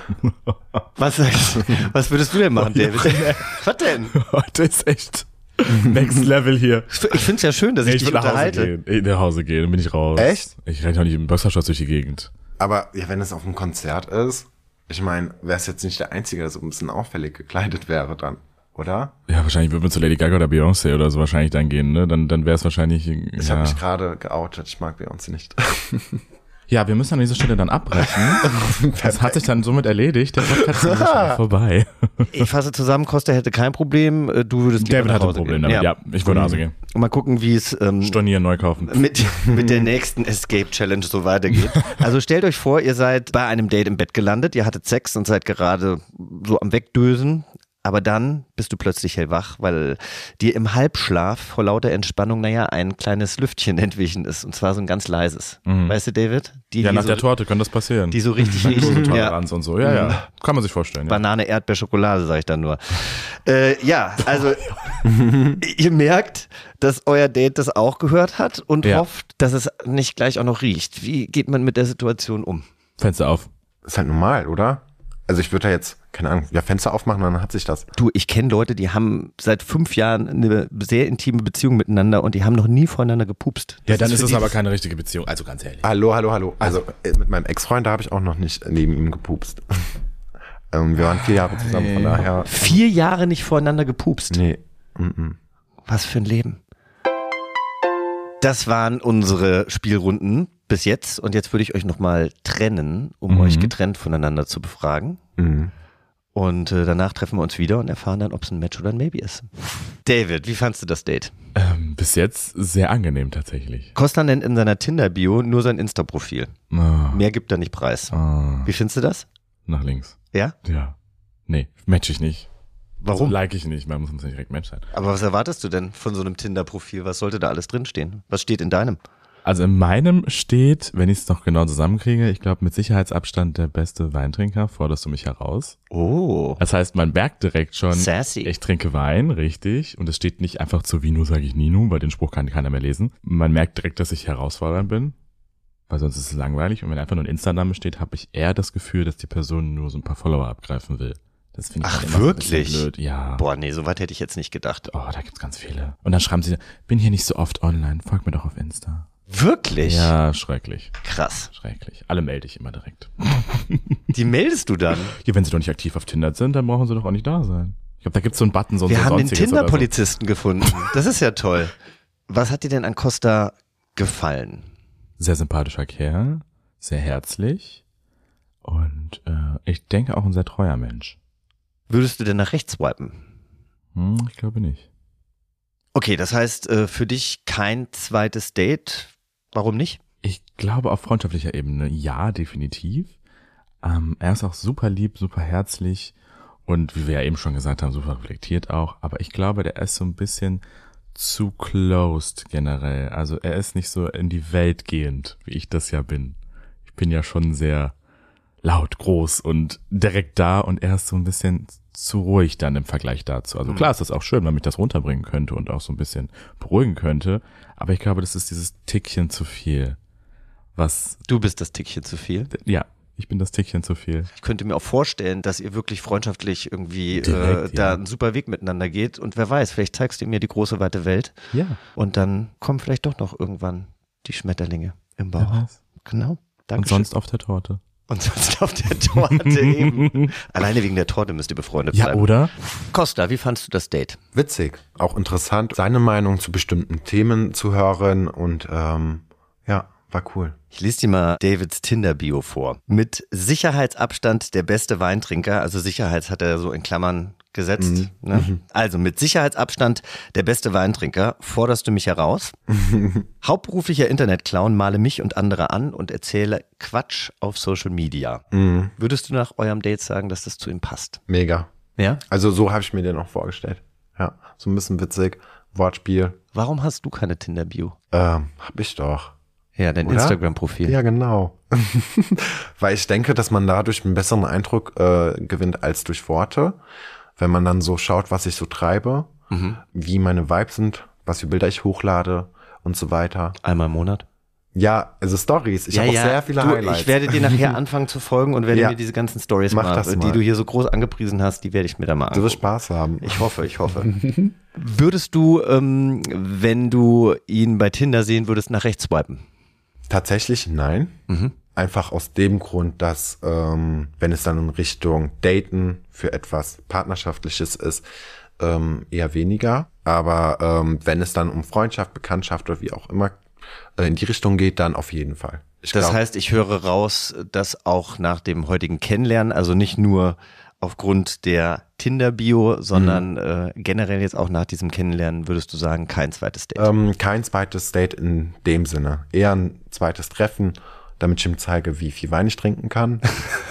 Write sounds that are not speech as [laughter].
Was, sagst- was würdest du denn machen, David? [laughs] was denn? Heute ist echt Next [laughs] Level hier. Ich finde es ja schön, dass ich, ich dich will nach Hause unterhalte. gehen. Ich nach Hause gehen, dann bin ich raus. Echt? Ich renne doch nicht im Boxershorts durch die Gegend. Aber ja, wenn es auf einem Konzert ist, ich meine, wäre es jetzt nicht der Einzige, der so ein bisschen auffällig gekleidet wäre dann, oder? Ja, wahrscheinlich würden wir zu Lady Gaga oder Beyoncé oder so wahrscheinlich dann gehen, ne? Dann, dann wäre es wahrscheinlich. Ich ja. habe mich gerade geoutet, ich mag Beyoncé nicht. [laughs] ja, wir müssen an dieser Stelle [laughs] dann abbrechen. das hat sich dann somit erledigt. Der Podcast ist nämlich schon wieder vorbei. Ich fasse zusammen, Costa hätte kein Problem, äh, du würdest lieber David nach hat ein Hause Problem gehen. damit. Ja, ich würde nach Hause gehen. Und mal gucken, wie es ähm, Stornieren, neu kaufen. [laughs] mit, mit der nächsten Escape Challenge so weitergeht. Also stellt euch vor, ihr seid bei einem Date im Bett gelandet, ihr hattet Sex und seid gerade so am Wegdösen. Aber dann bist du plötzlich hellwach, weil dir im Halbschlaf vor lauter Entspannung, naja, ein kleines Lüftchen entwichen ist. Und zwar so ein ganz leises. Weißt du, David? Die Mhm. Ja, hier nach so, der Torte kann das passieren. Die [laughs] so richtig riechen. [laughs] Ja. Laktosetoleranz und so. Ja, Mhm. ja. Kann man sich vorstellen. Ja. Banane, Erdbeer, Schokolade, sage ich dann nur. Äh, ja, [laughs] also ihr merkt, dass euer Date das auch gehört hat und Ja. hofft, dass es nicht gleich auch noch riecht. Wie geht man mit der Situation um? Fenster auf. Ist halt normal, oder? Also ich würde da jetzt, keine Ahnung, ja, Fenster aufmachen, dann hat sich das. Du, ich kenne Leute, die haben seit fünf Jahren eine sehr intime Beziehung miteinander und die haben noch nie voneinander gepupst. Ja, dann ist für es die- aber keine richtige Beziehung. Also ganz ehrlich. Hallo, hallo, hallo. Also äh, mit meinem Ex-Freund, da habe ich auch noch nicht neben ihm gepupst. [laughs] ähm, wir waren vier Jahre zusammen, von daher. Vier Jahre nicht voreinander gepupst. Nee. Was für ein Leben. Das waren unsere Spielrunden bis jetzt und jetzt würde ich euch nochmal trennen, um euch getrennt voneinander zu befragen. Mhm. Und äh, danach treffen wir uns wieder und erfahren dann, ob es ein Match oder ein Maybe ist. David, wie fandst du das Date? Ähm, bis jetzt sehr angenehm tatsächlich. Costa nennt in seiner Tinder-Bio nur sein Insta-Profil. Ah, Mehr gibt er nicht preis. ah, Wie findest du das? nach links. Ja? Ja. Nee, match ich nicht. Warum? Also like ich nicht. Man muss uns nicht direkt match sein. Aber was erwartest du denn von so einem Tinder-Profil? Was sollte da alles drinstehen? Was steht in deinem? Also in meinem steht, wenn ich es noch genau zusammenkriege, ich glaube mit Sicherheitsabstand der beste Weintrinker, forderst du mich heraus. Oh. Das heißt, man merkt direkt schon, Sassy. ich trinke Wein, richtig. Und es steht nicht einfach zu Vino sage ich Nino, weil den Spruch kann keiner mehr lesen. Man merkt direkt, dass ich herausfordernd bin, weil sonst ist es langweilig. Und wenn einfach nur ein Insta-Name steht, habe ich eher das Gefühl, dass die Person nur so ein paar Follower abgreifen will. Das finde ich Ach, halt immer so ein bisschen wirklich? blöd. Ja. Boah, nee, so weit hätte ich jetzt nicht gedacht. Oh, da gibt's ganz viele. Und dann schreiben sie, bin hier nicht so oft online, folgt mir doch auf Insta. Wirklich? Ja, schrecklich. Krass. Schrecklich. Alle melde ich immer direkt. Die meldest [laughs] du dann. Ja, wenn sie doch nicht aktiv auf Tinder sind, dann brauchen sie doch auch nicht da sein. Ich glaube, da gibt's so einen Button, so Wir so haben den Sonstiges oder so. Tinder-Polizisten gefunden. Das ist ja toll. [laughs] Was hat dir denn an Costa gefallen? Sehr sympathischer Kerl, sehr herzlich und äh, ich denke auch ein sehr treuer Mensch. Würdest du denn nach rechts swipen? Hm, ich glaube nicht. Okay, das heißt äh, für dich kein zweites Date. Warum nicht? Ich glaube auf freundschaftlicher Ebene, ja, definitiv. Ähm, er ist auch super lieb, super herzlich und wie wir ja eben schon gesagt haben, super reflektiert auch. Aber ich glaube, der ist so ein bisschen zu closed generell. Also er ist nicht so in die Welt gehend, wie ich das ja bin. Ich bin ja schon sehr laut, groß und direkt da und er ist so ein bisschen zu ruhig dann im Vergleich dazu. Also klar ist das auch schön, wenn mich das runterbringen könnte und auch so ein bisschen beruhigen könnte. Aber ich glaube, das ist dieses Tickchen zu viel. Was, Du bist das Tickchen zu viel. ja, ich bin das Tickchen zu viel. Ich könnte mir auch vorstellen, dass ihr wirklich freundschaftlich irgendwie äh, Direkt, da ja. einen super Weg miteinander geht. Und wer weiß, vielleicht zeigst du mir die große weite Welt. Ja. Und dann kommen vielleicht doch noch irgendwann die Schmetterlinge im Bauch. Wer weiß. Genau. Und Dankeschön. sonst auf der Torte. Und sonst auf der [laughs] Torte eben. Alleine wegen der Torte müsst ihr befreundet Ja, bleiben. oder? Costa, wie fandst du das Date? Witzig. Auch interessant, seine Meinung zu bestimmten Themen zu hören und ähm, ja, war cool. Ich lese dir mal Davids Tinder-Bio vor. Mit Sicherheitsabstand der beste Weintrinker, also Sicherheits hat er so in Klammern Mhm. gesetzt. Ne? Also mit Sicherheitsabstand der beste Weintrinker forderst du [laughs] mich heraus. Hauptberuflicher Internetclown male mich und andere an und erzähle Quatsch auf Social Media. Mhm. Würdest du nach eurem Date sagen, dass das zu ihm passt? Mega. Ja. Also so habe ich mir den auch vorgestellt. Ja, so ein bisschen witzig. Wortspiel. Warum hast du keine Tinder-Bio? Ähm, hab ich doch. Ja, dein Oder? Instagram-Profil. Ja, genau. [laughs] Weil ich denke, dass man dadurch einen besseren Eindruck äh, gewinnt als durch Worte. Wenn man dann so schaut, was ich so treibe, Mhm. wie meine Vibes sind, was für Bilder ich hochlade und so weiter. Einmal im Monat. Ja, also Stories. Ich hab habe auch sehr viele du, Highlights. Ich werde [laughs] dir nachher anfangen zu folgen und werde Ja. mir diese ganzen Stories Mach mal, das die mal. du hier so groß angepriesen hast, die werde ich mir da mal du wirst angucken. Spaß haben. Ich hoffe, [laughs] ich hoffe. würdest du, ähm, wenn du ihn bei Tinder sehen würdest, nach rechts swipen? Tatsächlich nein. Mhm. Einfach aus dem Grund, dass ähm, wenn es dann in Richtung Daten für etwas Partnerschaftliches ist, ähm, eher weniger. Aber ähm, wenn es dann um Freundschaft, Bekanntschaft oder wie auch immer äh, in die Richtung geht, dann auf jeden Fall. Ich Das glaub, heißt, ich höre raus, dass auch nach dem heutigen Kennenlernen, also nicht nur aufgrund der Tinder-Bio, Mhm. sondern äh, generell jetzt auch nach diesem Kennenlernen, würdest du sagen, kein zweites Date. ähm, kein zweites Date in dem Sinne. Eher ein zweites Treffen, damit ich ihm zeige, wie viel Wein ich trinken kann.